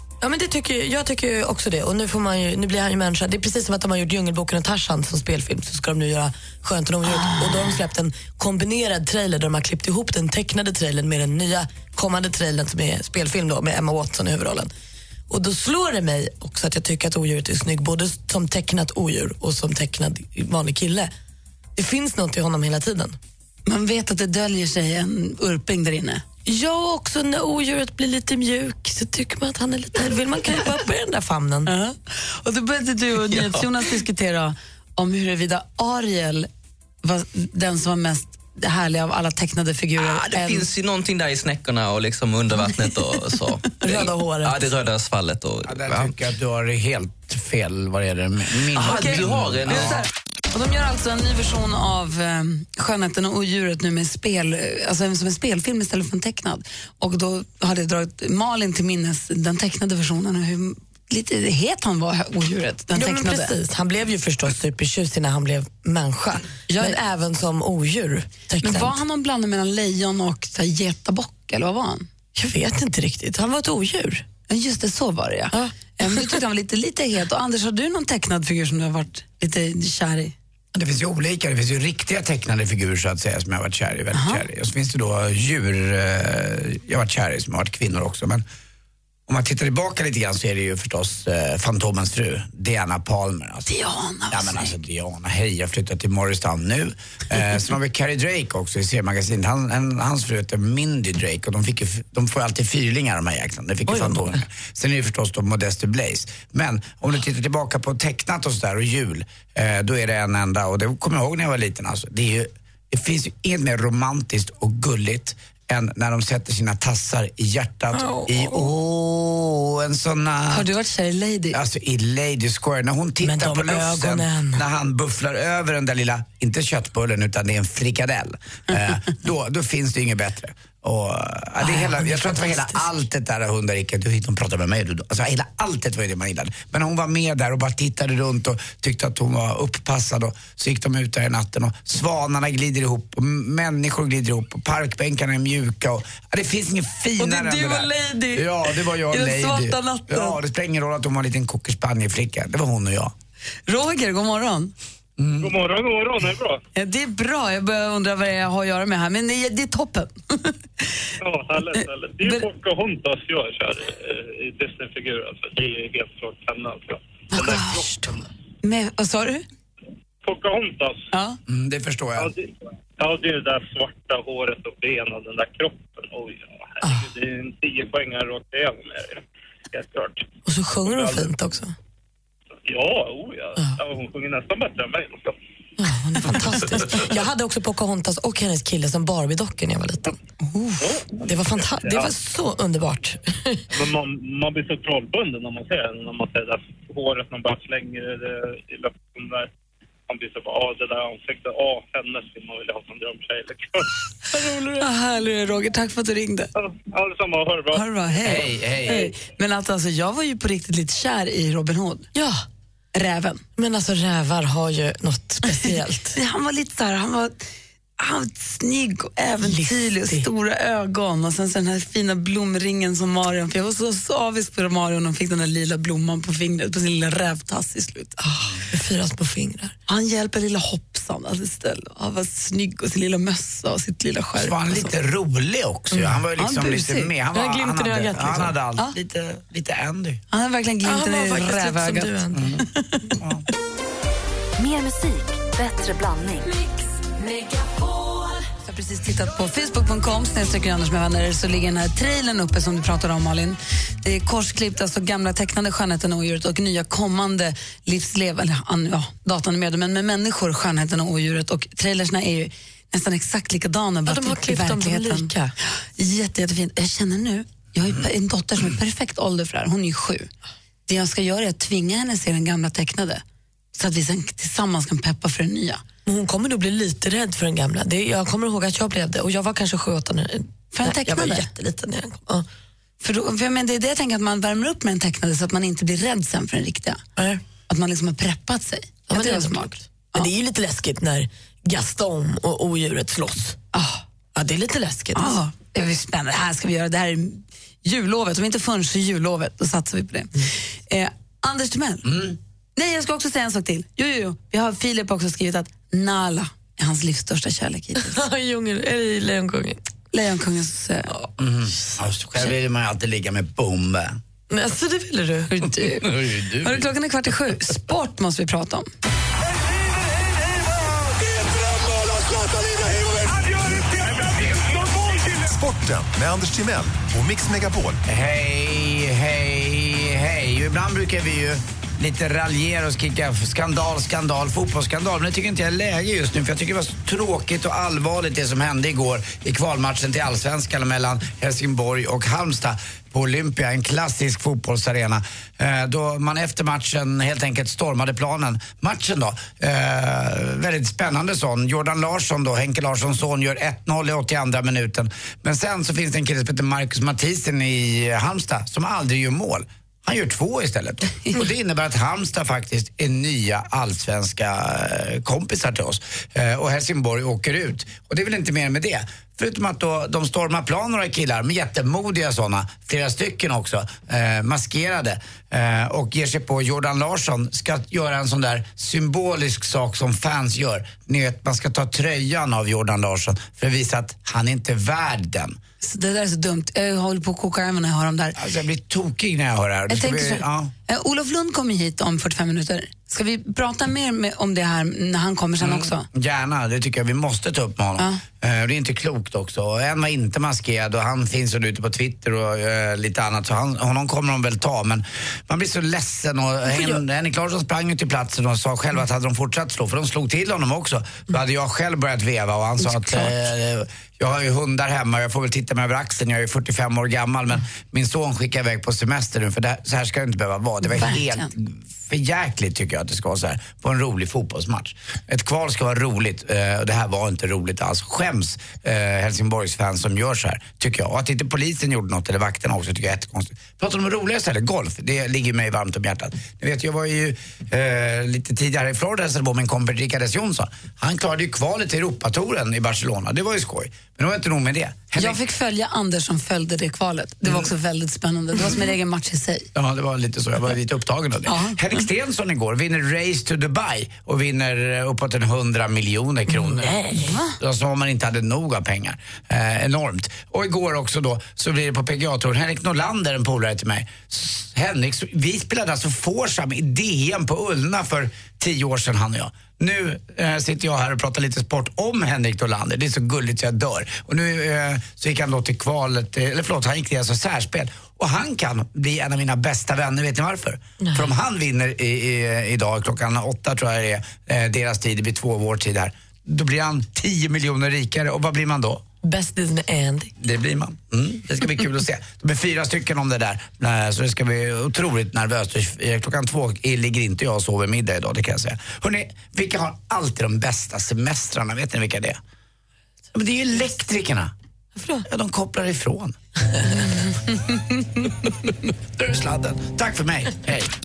Ja, men det tycker, jag tycker också det. Och nu, får man ju, nu blir han ju människa. Det är precis som att de har gjort Djungelboken och Tarzan som spelfilm. Så ska de nu göra Skönheten och odjuret. Och då har de släppt en kombinerad trailer där de har klippt ihop den tecknade trailern med den nya kommande trailern som är spelfilm då, med Emma Watson i huvudrollen. Och då slår det mig också att jag tycker att odjuret är snygg både som tecknat odjur och som tecknad vanlig kille. Det finns något i honom hela tiden. Man vet att det döljer sig en urping där inne. Ja, också när odjuret blir lite mjuk så tycker man att han är lite... vill man krypa upp i den där famnen. Ja. Och då började du och NyhetsJonas diskutera om huruvida Ariel var den som var mest härlig av alla tecknade figurer. Ah, det än- finns ju någonting där i snäckorna och liksom under vattnet och så. Röda håret. Ja, det röda svallet. Och, Ja, där tycker jag att du har helt fel vad det gäller min. Ah, du har en... Det här. Och de gör alltså en ny version av eh, Skönheten och odjuret nu med spel, eh, alltså som en spelfilm istället för en tecknad. Och då hade jag dragit Malin till minnes den tecknade versionen och hur lite het han var, odjuret, den Ja, men tecknade. precis. Han blev ju förstås supertjusig när han blev människa. Men även som odjur. Men var han någon blandning mellan lejon och getabock, eller vad var han? Jag vet inte riktigt. Han var ett odjur. Just det, så var det ja. Ja. Men du tyckte han var lite, lite het. Och Anders, har du någon tecknad figur som du har varit lite kär i? Det finns ju olika. Det finns ju riktiga tecknade figurer så att säga som jag har varit kär i. Väldigt kär i. Och så finns det då djur eh, jag har varit kär i som har varit kvinnor också. Men om man tittar tillbaka lite grann så är det ju förstås eh, Fantomens fru, Diana Palmer. Alltså. Diana, Ja men alltså Diana, hej jag flyttar till Morristown nu. Eh, sen har vi Carrie Drake också i seriemagasinet. Han, hans fru heter Mindy Drake och de, fick ju, de får alltid fyrlingar de här jäklarna. Det fick ju Fantomen. Sen är det förstås då Modeste Blaze. Men om du tittar tillbaka på tecknat och sådär och jul, eh, då är det en enda och det kommer jag ihåg när jag var liten alltså. Det, är ju, det finns ju inget mer romantiskt och gulligt än när de sätter sina tassar i hjärtat i, åh, en sån. Har du varit kär i Lady? Alltså i Lady Square, när hon tittar på ögonen. när han bufflar över den där lilla, inte köttbullen utan det är en frikadell. Eh, då, då finns det inget bättre. Och, ja, det är hela, hon är jag tror att det var hela alltet där hundar gick, du hit pratade med mig. Du, alltså, hela alltet var ju det man gillade. Men hon var med där och bara tittade runt och tyckte att hon var upppassad och så gick de ut där i natten och svanarna glider ihop och människor glider ihop och parkbänkarna är mjuka och ja, det finns inget finare Och det är än du det och där. Lady. Ja, det var jag I och den Lady. svarta natten. Ja, det spelar ingen roll att hon var en liten cockerspanielflicka. Det var hon och jag. Roger, god morgon. God morgon, god morgon. Det är bra. Ja, Det är bra, jag börjar undra vad jag har att göra med här, men det det är toppen. Ja, härligt, härligt. Det är Pocahontas jag kör eh, i Disney-figur. Alltså. Det är helt klart henne. Alltså. Den där kroppen. med, vad sa du? Pocahontas. Ja. Mm, det förstår Ja, jag. det, ja, det är det där svarta håret och benen, den där kroppen. Oj, ja, herregud, det är en tio poängare rakt igenom. Helt klart. Och så sjunger hon fint också. Ja, oh, ja. ja. Hon sjunger nästan bättre än mig. Ja, hon är fantastisk. Jag hade också Pocahontas och hennes kille som Barbie-dockor när jag var liten. Det var, fanta- det var så underbart. Men man, man blir så trollbunden när man ser henne, när man ser det håret, man bara slänger det i luften där. Man blir så bara, ja det där ansiktet, ja henne skulle man vilja ha som drömtjej liksom. Vad härlig du är, Roger. Tack för att du ringde. Ja, detsamma, ha det bra. Ha det bra, hej. Hej, hej. Men att, alltså, jag var ju på riktigt lite kär i Robin Hood. Ja, Räven. men alltså rävar har ju något speciellt. Han var lite så här, han var, han var snygg och äventyrlig och stora ögon och sen så den här fina blomringen som Marion fick. Jag var så, så avis på Marion när hon fick den där lila blomman på fingret, på sin lilla rävtass i slutet. Med fyra små fingrar. Han hjälper lilla hoppsan alltså istället. Han var snygg och sin lilla mössa och sitt lilla skärp. Så var han och så. lite rolig också. Han var ju Han liksom busig. lite med. Han, Han var, han, hade, ögat, han liksom. hade allt. Ja. Lite, lite Andy. Han har verkligen glimten han var i rävögat. Mer musik, bättre blandning. Jag har precis tittat på facebook.com snedstreck Anders med vänner så ligger den här trailern uppe som du pratade om Malin. Det är korsklippt, alltså gamla tecknade Skönheten och odjuret och nya kommande livslev, eller an- ja, datanimerade, men med människor, Skönheten och odjuret och trailersna är ju nästan exakt likadana. bara de har i klippt dem verkligheten. lika. Jätte, jättefint. Jag känner nu, jag har en dotter som är perfekt ålder för det här, hon är ju sju. Det jag ska göra är att tvinga henne att se den gamla tecknade så att vi sen tillsammans kan peppa för den nya. Men hon kommer nog bli lite rädd för den gamla. Det, jag kommer ihåg att jag blev det och jag var kanske sju, åtta när För en Nej, Jag var tecknade? jätteliten när den kom. Ja. För, då, för jag menar, det är det jag tänker, att man värmer upp med en tecknade så att man inte blir rädd sen för den riktiga. Nej. Att man liksom har preppat sig. Ja, jag men det är smart. Men det är ju lite läskigt när Gaston och odjuret slåss. Ah, Ja, det är lite läskigt. ah, det är spännande. Det här ska vi göra. Det här är jullovet. Om inte förrän så jullovet, då satsar vi på det. Eh, Anders Timell. Nej, jag ska också säga en sak till. Jo, jo, jo. Vi har Filip också skrivit att Nala är hans livs största kärlek hittills. Eller Lejonkungen. Lejonkungens... Eh, Alltså, själv vill man ju alltid ligga med bombe. Alltså, det ville du. du. Hörru, klockan är kvart i sju. Sport måste vi prata om. Sporten med Anders Timell och Mix Megapol. Hej, hej, hej. Ibland brukar vi ju lite raljera och skrika skandal, skandal, fotbollsskandal. Men det tycker inte jag är läge just nu för jag tycker det var så tråkigt och allvarligt det som hände igår i kvalmatchen till Allsvenskan mellan Helsingborg och Halmstad på Olympia, en klassisk fotbollsarena. Eh, då man efter matchen helt enkelt stormade planen. Matchen då, eh, väldigt spännande sån. Jordan Larsson då, Henke Larssons son, gör 1-0 i 82 minuten. Men sen så finns det en kille som heter Marcus Mathisen i Halmstad som aldrig gör mål. Han gör två istället. Och det innebär att Halmstad faktiskt är nya allsvenska eh, kompisar till oss. Eh, och Helsingborg åker ut. Och det är väl inte mer med det. Förutom att då, de stormar plan några killar, med jättemodiga sådana, flera stycken också, eh, maskerade eh, och ger sig på Jordan Larsson, ska göra en sån där symbolisk sak som fans gör. Ni vet, man ska ta tröjan av Jordan Larsson för att visa att han är inte är värd den. Så det där är så dumt. Jag håller på att koka armen när jag hör dem där. Alltså jag blir tokig när jag hör det här. Det Jag tänker bli- så, ja. eh, Olof Lund kommer hit om 45 minuter. Ska vi prata mer med, om det här när han kommer sen också? Gärna, det tycker jag vi måste ta upp med honom. Eh, det är inte klokt också. En var inte maskerad och han finns ute på Twitter och eh, lite annat så han, honom kommer de väl ta. Men man blir så ledsen och Hen- Henrik Larsson sprang ju till platsen och sa själv att hade de fortsatt slå, för de slog till honom också, då hade jag själv börjat veva och han sa att eh, jag har ju hundar hemma, jag får väl titta mig över axeln, jag är 45 år gammal men min son skickar iväg på semester nu för det, så här ska det inte behöva vara. Det var Verkligen. helt för jäkligt tycker jag att det ska vara så här på en rolig fotbollsmatch. Ett kval ska vara roligt eh, och det här var inte roligt alls. Skäms eh, Helsingborgs fans som gör så här, tycker jag. Och att inte polisen gjorde något, eller vakterna också, tycker jag är jättekonstigt. Pratar om det roliga istället, golf. Det ligger mig varmt om hjärtat. Ni vet, jag var ju eh, lite tidigare i Florida och hälsade på min kompis Rickard S Jonsson. Han klarade ju kvalet till Europatouren i Barcelona. Det var ju skoj. Men det var inte nog med det. Jag fick följa Anders som följde det kvalet. Det var också väldigt spännande. Det var som en egen match i sig. Ja, det var lite så. Jag var lite upptagen av det. Henrik Stenson igår vinner Race to Dubai och vinner eh, uppåt en 100 miljoner kronor. Nej. Ja, Som om man inte hade nog av pengar. Eh, enormt. Och igår också då så blir det på PGA-touren. Henrik Norlander, en polare till mig. Henrik, vi spelade alltså Foursome i DM på Ullna för tio år sedan han och jag. Nu eh, sitter jag här och pratar lite sport om Henrik Norlander. Det är så gulligt så jag dör. Och nu eh, så gick han då till kvalet, eh, eller förlåt, han gick till alltså särspel. Och han kan bli en av mina bästa vänner, vet ni varför? För om han vinner i, i, idag klockan åtta tror jag det är, eh, deras tid, det blir två vår tid här. Då blir han 10 miljoner rikare och vad blir man då? Bästis med Andy. Det blir man. Mm, det ska bli kul att se. De är fyra stycken om det där. Eh, Så det ska bli otroligt nervöst. Eh, Klockan två ligger inte jag och sover middag idag, det kan jag säga. Hörrni, vilka har alltid de bästa semestrarna? Vet ni vilka det är? Men det är ju elektrikerna. Ja, de kopplar ifrån. Där är sladden. Tack för mig. Hej.